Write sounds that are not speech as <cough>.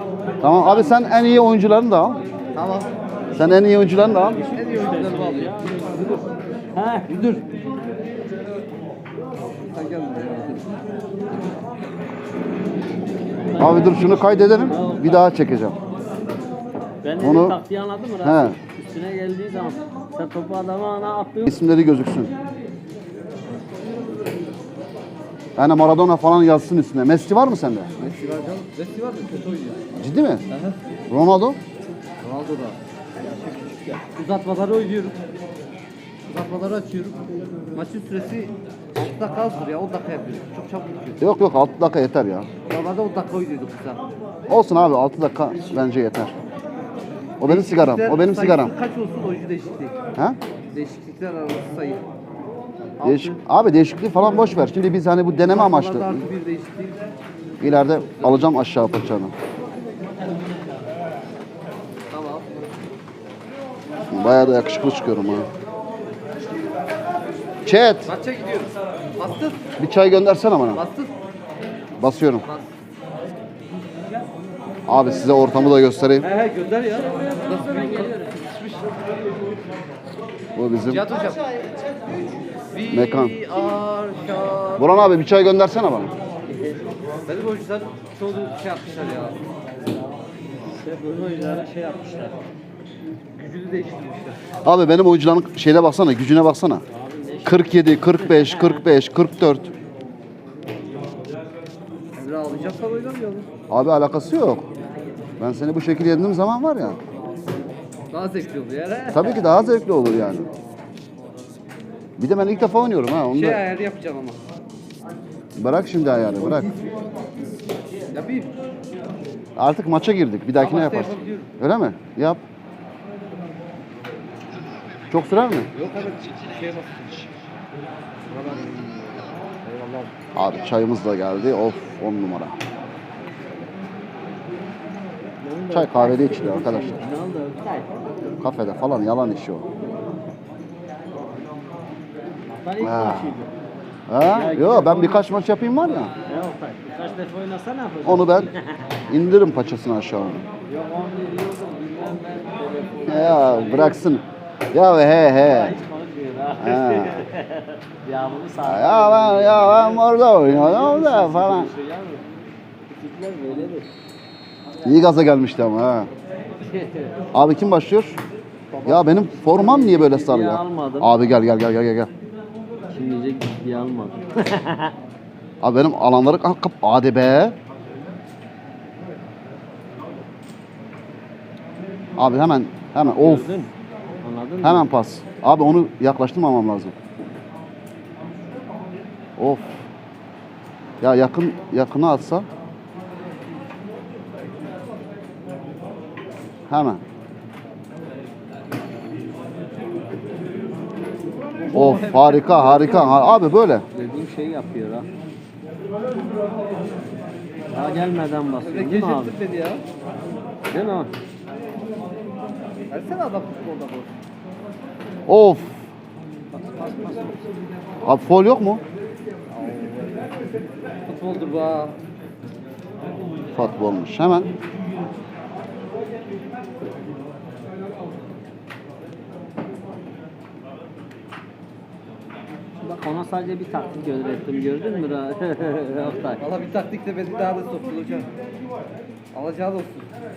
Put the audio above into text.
Tamam abi sen en iyi oyuncularını da al. Tamam. Sen en iyi oyuncularını da al. En iyi oyuncularımı alayım. Ha, Dur. Sen gel buraya. Abi dur şunu kaydedelim. Bir daha çekeceğim. ben de Onu- taktiği anladın mı? He. Rasim? Üstüne geldiği zaman sen topu adama ana attığın İsimleri gözüksün. Yani Maradona falan yazsın üstüne. Messi var mı sende? Messi var canım. Messi var da kötü oynuyor. Ciddi mi? Ronaldo? Ronaldo da. Uzatmaları oynuyorum. Uzatmaları açıyorum. Maçın süresi 6 dakika azdır ya 10 dakika yapıyoruz. Çok çabuk bitiyor. Yok yok 6 dakika yeter ya. Normalde 10 dakika oynuyorduk kısa. Olsun abi 6 dakika bence yeter. O benim sigaram. O benim sigaram. Kaç olsun oyuncu değişikliği? Ha? Değişiklikler arası sayı. Değişik, abi değişikliği falan boş ver. Şimdi biz hani bu deneme amaçlı. İleride alacağım aşağı paçanı. Bayağı da yakışıklı çıkıyorum ha. Chat Maça gidiyoruz. Bastın. bir çay göndersene bana. Bastın. Basıyorum. Bas. Abi size ortamı da göstereyim. He he gönder ya. Bu bizim. Cihat hocam. Mekan. Burhan abi bir çay göndersene bana. Benim oyuncular çoğu şey yapmışlar ya. bu oyunculara şey yapmışlar. Gücünü değiştirmişler. Abi benim oyuncuların şeyine baksana, gücüne baksana. 47, 45, 45, 44. Emre ağlayacaksan oynamıyor mu? Abi alakası yok. Ben seni bu şekilde yendiğim zaman var ya. Daha zevkli oluyor ya. Tabii ki daha zevkli olur yani. Bir de ben ilk defa oynuyorum ha. Onu Şey da ayarı yapacağım ama. bırak şimdi ayarı bırak. Yapayım. Artık maça girdik. Bir dahakine Amaçta yapabiliyorum. Öyle mi? Yap. Çok sürer mi? Yok abi şeye bak. Abi çayımız da geldi. Of 10 numara. Çay kahvede içiliyor arkadaşlar. Kafede falan yalan işi o. Ha. Ha? Yo ben birkaç maç yapayım var ya. Onu ben indiririm paçasını aşağı. Yok 11 yıldır bilmem ben. telefon- Ya bıraksın. Ya he he. Ha. Ha. ya bunu sağ. Ya ben ya ben orada oynuyorum da falan. Böyledir. İyi gaza gelmişti ama ha. <laughs> Abi kim başlıyor? Ya benim formam niye böyle almadım. Abi gel gel gel gel gel. gel. Kim yiyecek ciddiye almadım. <laughs> Abi benim alanları kalkıp hadi be. Abi hemen hemen of Gördün? Anladın mı? hemen pas. Abi onu yaklaştırmamam lazım. Of. Ya yakın yakına atsa. Hemen. Of harika harika. Ha- Abi böyle. Dediğim şeyi yapıyor ha. Daha gelmeden basıyor değil mi abi? ya. Değil mi? Versene adam futbolda bu. Of. Abi fol yok mu? Futboldur bu ha. Olmuş. Hemen. Bak ona sadece bir taktik öğrettim gördün mü? Ra- <laughs> Oktay? Valla bir taktik de beni daha da soktu hocam. Alacağı da olsun.